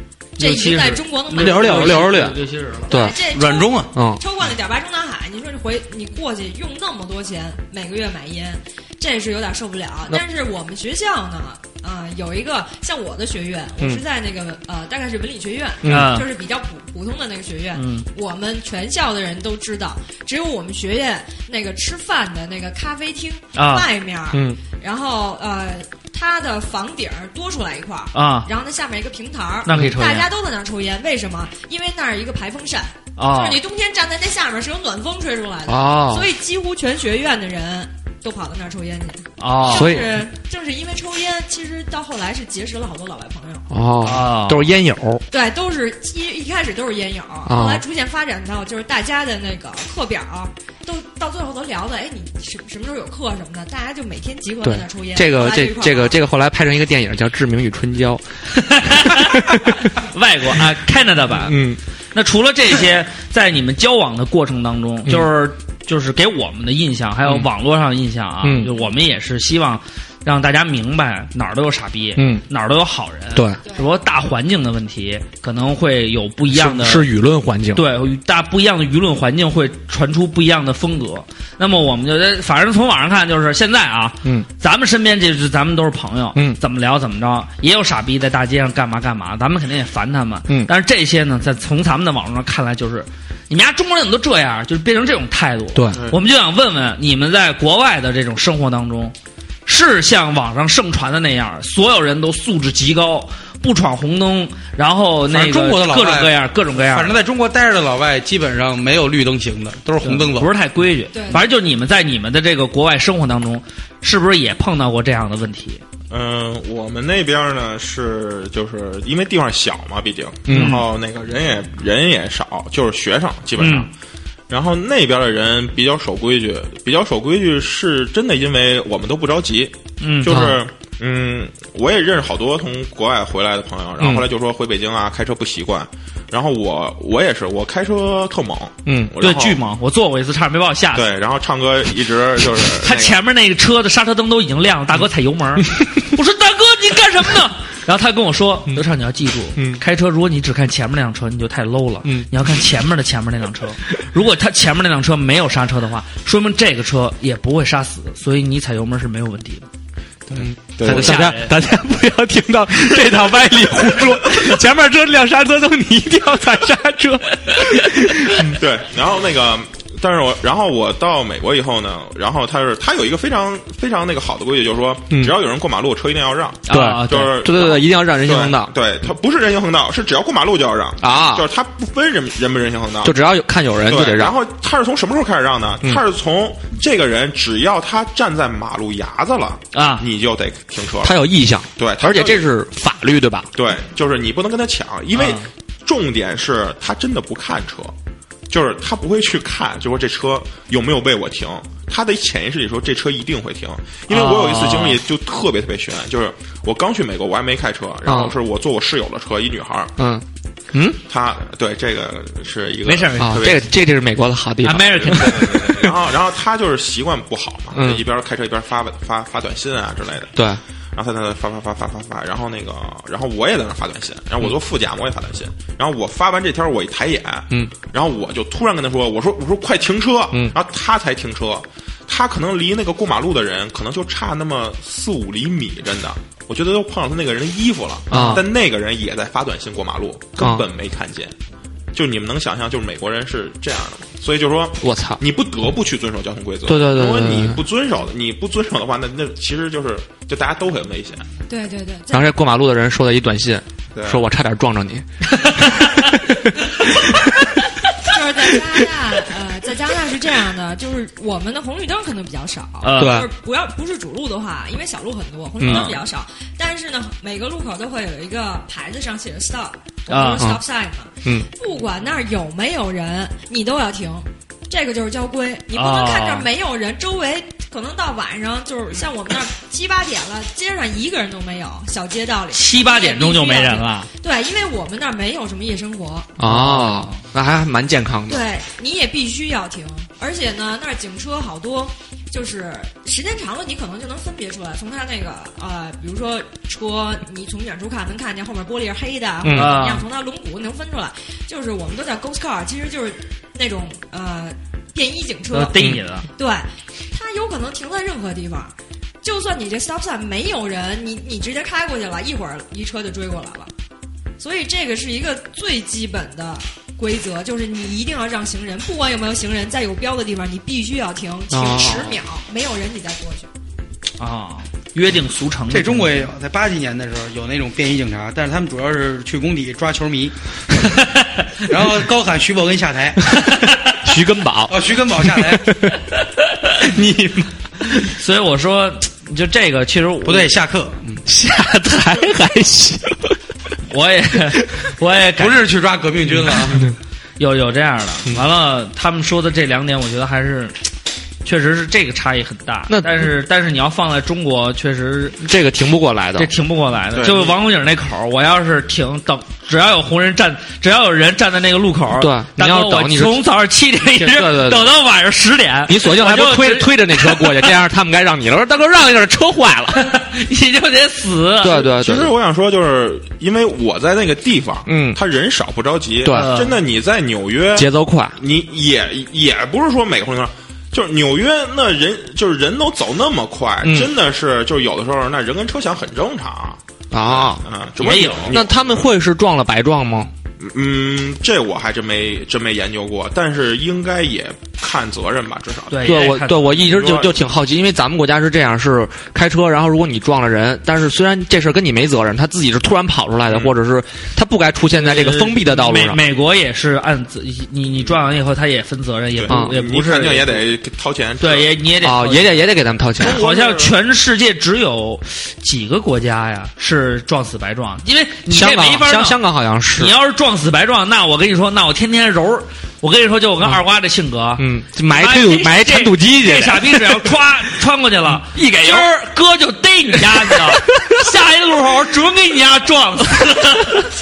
这已经在中国能买六十六六六十六六七十了。对哎这抽软中啊，嗯，抽惯了点儿八中南海，你说这回你过去用那么多钱，每个月买烟，这是有点受不了。那但是我们学校呢，啊、有一个像我的学院，我是在那个、呃，大概是文理学院，嗯就是比较普普通的那个学院。嗯我们全校的人都知道，只有我们学院那个吃饭的那个咖啡厅、啊外面儿，嗯然后呃，它的房顶儿多出来一块儿，啊然后那下面一个平台儿，那可以抽烟大家都在那儿抽烟，为什么？因为那儿有一个排风扇，就啊是你冬天站在那下面是有暖风吹出来的，哦所以几乎全学院的人都跑到那儿抽烟去。啊所以就是正是因为抽烟，其实到后来是结识了好多老外朋友，哦啊，都是烟友对，都是一一开始都是烟友，啊后来逐渐发展到就是大家的那个课表。都到最后都聊的，哎，你什什么时候有课什么的，大家就每天集合在对那儿抽烟。这个大家这一块儿这个玩这个后来拍成一个电影叫《志明与春娇》，外国啊，Canada 版。嗯，那除了这 些，在你们交往的过程当中，就是就是给我们的印象，还有嗯网络上的印象啊，嗯就我们也是希望让大家明白哪儿都有傻逼，嗯，哪儿都有好人，对，只不过大环境的问题可能会有不一样的，是是舆论环境，对大不一样的舆论环境会传出不一样的风格。那么我们就呃反正从网上看，就是现在啊，嗯，咱们身边这是咱们都是朋友，嗯怎么聊怎么着，也有傻逼在大街上干嘛干嘛，咱们肯定也烦他们，嗯但是这些呢，在从咱们的网络上看来，就是你们家中国人怎么都这样，就是变成这种态度。对，我们就想问问你们在国外的这种生活当中，是像网上盛传的那样，所有人都素质极高，不闯红灯，然后那反个正中国的老各外种各样，各种各样的，反正在中国待着的老外基本上没有绿灯行的，都嗯是红灯走不。是太规矩。对反正就你们在你们的这个国外生活当中，是不是也碰到过这样的问题？嗯，我们那边呢是就是因为地方小嘛，毕竟，嗯然后那个人也人也少，就是学生基本上。嗯然后那边的人比较守规矩，比较守规矩是真的，因为我们都不着急，嗯就是嗯，我也认识好多从国外回来的朋友，然嗯后后来就说回北京啊，开车不习惯。然后我我也是，我开车特猛，嗯我对，然后巨猛！我坐过一次，差点没把我吓死。对，然后唱歌一直就是他 那个前面那个车的刹车灯都已经亮了，大哥踩油门嗯儿。我说大哥，你干什 么呢？然后他跟我说：“嗯刘畅，你要记住，开车如果你只看前面那辆车，你就太 low 了。嗯你要看前面的前面那 辆车。如果他前面那辆车没有刹车的话，说明这个车也不会刹死，所以你踩油门是没有问题的。大太吓家人大家不要听到这趟歪理胡 说，前面车亮刹车灯，你一定要踩刹车。 对，然后那个，但是我，然后我到美国以后呢，然后他是他有一个非常非常那个好的规矩，就是说，嗯只要有人过马路，车一定要让，对啊就对是对对对，一定要让人行横道对，对他不是人行横道，是只要过马路就要让啊就是他不分人人不人行横道，就只要有看有人就对，得然让。嗯后他是从什么时候开始让呢？他是从这个人只要他站在马路牙子了啊你就得停车了。他有意向，对他而且这是法律对吧？对，就是你不能跟他抢，因为啊重点是他真的不看车，就是他不会去看，就说这车有没有为我停。他的潜意识里说这车一定会停，因为我有一次哦经历就特别特别悬，就是我刚去美国，我还没开车，然后嗯啊是我坐我室友的车，一女孩儿，嗯她对这个是一个没事没事啊特，这别个这就是美国的好地 方。American 然后然后他就是习惯不好嘛，嗯就一边开车一边发发发短信啊之类的。对，然后他在那发发发发发发，然后那个，然后我也在那发短信，然后我坐副驾嘛我也发短信，然后我发完这条我一抬眼，嗯，然后我就突然跟他说，我说我说快停车，嗯然后他才停车，他可能离那个过马路的人可能就差那么四五厘米，真的，我觉得都碰上他那个人的衣服了，啊但那个人也在发短信过马路，啊根本没看见，就你们能想象，就是美国人是这样的吗，所以就说我操，你不得不去遵守交通规则。对对对对如果对你对不遵守的，你不遵守的话，那那其实就是就大家都很危险。对对对，在然后这过马路的人收到一短信，对啊说我差点撞着你。就是在加拿大，呃，在加拿大是这样的，就是我们的红绿灯可能比较少，呃对就是不要不是主路的话，因为小路很多，红绿嗯灯比较少。但是呢，每个路口都会有一个牌子上写着 stop，我啊们说 stop sign 嘛。嗯，不管那儿有没有人，你都要停。这个就是交规，你不能哦看这儿没有人，周围可能到晚上就是像我们那儿七八点了，街上一个人都没有，小街道里七八点钟就没人。了。对，因为我们那儿没有什么夜生活，哦，那还蛮健康的。对，你也必须要停，而且呢，那儿警车好多，就是时间长了，你可能就能分别出来。从它那个呃，比如说车，你从远处看能看见后面玻璃是黑的，或者怎么样，从它轮毂能分出来。就是我们都叫 ghost car，其实就是那种呃便衣警车都，逮你了，对，它有可能停在任何地方。就算你这 stop sign 没有人，你你直接开过去了，一会儿一车就追过来了。所以这个是一个最基本的规则，就是你一定要让行人，不管有没有行人，在有标的地方你必须要停，停哦十秒，没有人你再过去。啊，约定俗成。嗯这中国也有，在八几年的时候有那种便衣警察，但是他们主要是去工体抓球 迷，然后高喊徐宝根下 台，徐根宝， 哦，徐根宝下 台，你妈所以我说，就这个其实我不对，下课，嗯下台还行。我 也我也感不是去抓革命军了啊，有有这样的。嗯完了，他们说的这两点，我觉得还是。确实是这个差异很大，那但是但是你要放在中国，确实这个停不过来这的。停不过来的。对就王府井那口儿，我要是停等，只要有红人站，只要有人站在那个路口儿，对大你哥要等我你是从早上七点一直对对对等到晚上十 点，你索性还不我就推直推着那车过去，这样他们该让你了。我说大哥让一下，车坏 了。你就得死。对对其对实我想说，就是因为我在那个地方，嗯他人少不着急，对嗯真的你在纽约，节奏快，你也也不是说每个红绿灯。就是纽约那人，就是人都走那么快，嗯真的是，就是有的时候那人跟车响很正常啊。啊。只不过也有你那他们会是撞了白撞吗？嗯，这我还真没真没研究过，但是应该也看责任吧，至少对对也我哎看对我一直就如果就挺好奇，因为咱们国家是这样，是开车，然后如果你撞了人，但是虽然这事儿跟你没责任，他自己是突然跑出来的，嗯或者是他不该出现在这个呃封闭的道路上。美美国也是按自你你撞完以后，他也分责任，也对啊不也你不肯是定也得掏钱。对也你也得啊，也得也得给他们掏钱。好像全世界只有几个国家呀是撞死白撞，因为你这香没港法香弄。香港好像是你要是撞死白撞，那我跟你说，那我天天揉，我跟你说，就我跟二瓜这性格，嗯，埋推土埋这铲土机去这，傻逼只要歘 穿过去了，一给油，哥就逮你家 去了，下一路口准给你家撞死。